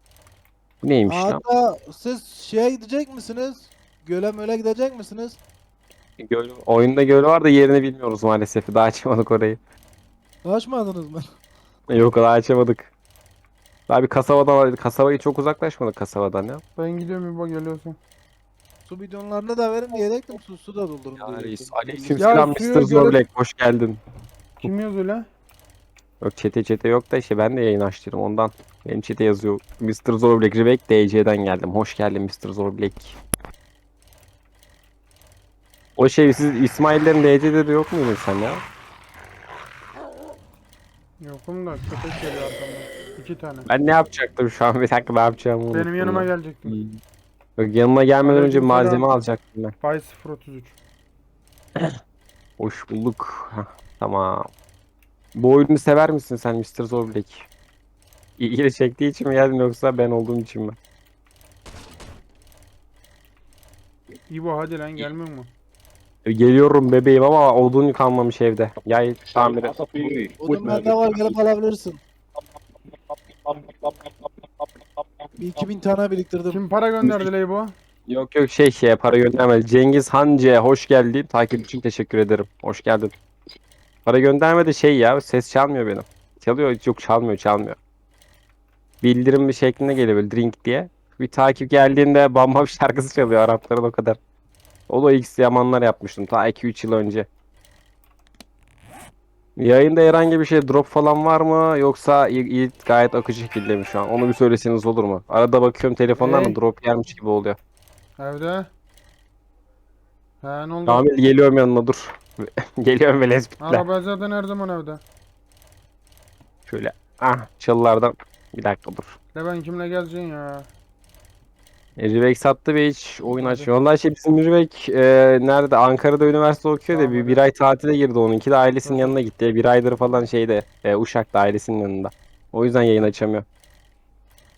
Bu neymiş lan? Hatta siz şeye gidecek misiniz? Göle möle gidecek misiniz? Göl, oyunda göl var da yerini bilmiyoruz maalesef. Daha açamadık orayı. Açmadınız mı? Yok daha açamadık. Daha bir kasabadan. Kasaba'yı çok uzaklaşmadık kasabadan ya. Ben gidiyorum İbo geliyorsun. Su bidonlarını da verin diyecektim. Su, su da doldurun Ya diyecektim. reis. Aleyküm Ya selam Mr. Zorlek. Hoş geldin. Kim yazıyor lan? Yok çete çete yok da işte ben de yayın açtım ondan. Benim çete yazıyor. Mr. Zorlek Rebek DC'den geldim. Hoş geldin Mr. Zorlek. O şey siz İsmail'lerin DC'de de yok muydun sen ya? Yokum da köpek geliyor arkamdan. İki tane. Ben ne yapacaktım şu an bir dakika ne yapacağımı unuttum. Benim yanıma ya. gelecektin. Yok, yanıma gelmeden önce malzeme alacaktım ben. Bay 033. Hoş bulduk. Heh, tamam. Bu oyunu sever misin sen Mr. Zorlek? İlgili çektiği için mi geldin yoksa ben olduğum için mi? İbo hadi lan gelmiyor mu? Geliyorum bebeğim ama odun kalmamış evde. Yay tamir et. Odun bende var gelip alabilirsin. Bir 2000 tane biriktirdim. Kim para gönderdi lan İbo? Yok yok şey şey para göndermedi. Cengiz Hance hoş geldin. Takip için teşekkür ederim. Hoş geldin. Para göndermedi şey ya ses çalmıyor benim. Çalıyor yok çalmıyor çalmıyor. Bildirim bir şeklinde geliyor böyle drink diye. Bir takip geldiğinde Bam Bam şarkısı çalıyor Arapların o kadar. O da ilk zamanlar yapmıştım ta 2-3 yıl önce. Yayında herhangi bir şey drop falan var mı yoksa iyi, gayet akıcı şekilde mi şu an? Onu bir söyleseniz olur mu? Arada bakıyorum telefondan Hey. da drop gelmiş gibi oluyor. Evde. He ne oldu? Kamil geliyorum yanına dur. geliyorum ve lesbitle. Araba zaten her zaman evde. Şöyle ah çalılardan. Bir dakika dur. Ne ben kimle gezeceksin ya? E, Rivek sattı ve hiç oyun açmıyor. Vallahi şey bizim Rivek e, nerede? Ankara'da üniversite okuyor da bir, bir ay tatile girdi onunki de ailesinin yanına gitti. Bir aydır falan şeyde e, Uşak'ta ailesinin yanında. O yüzden yayın açamıyor.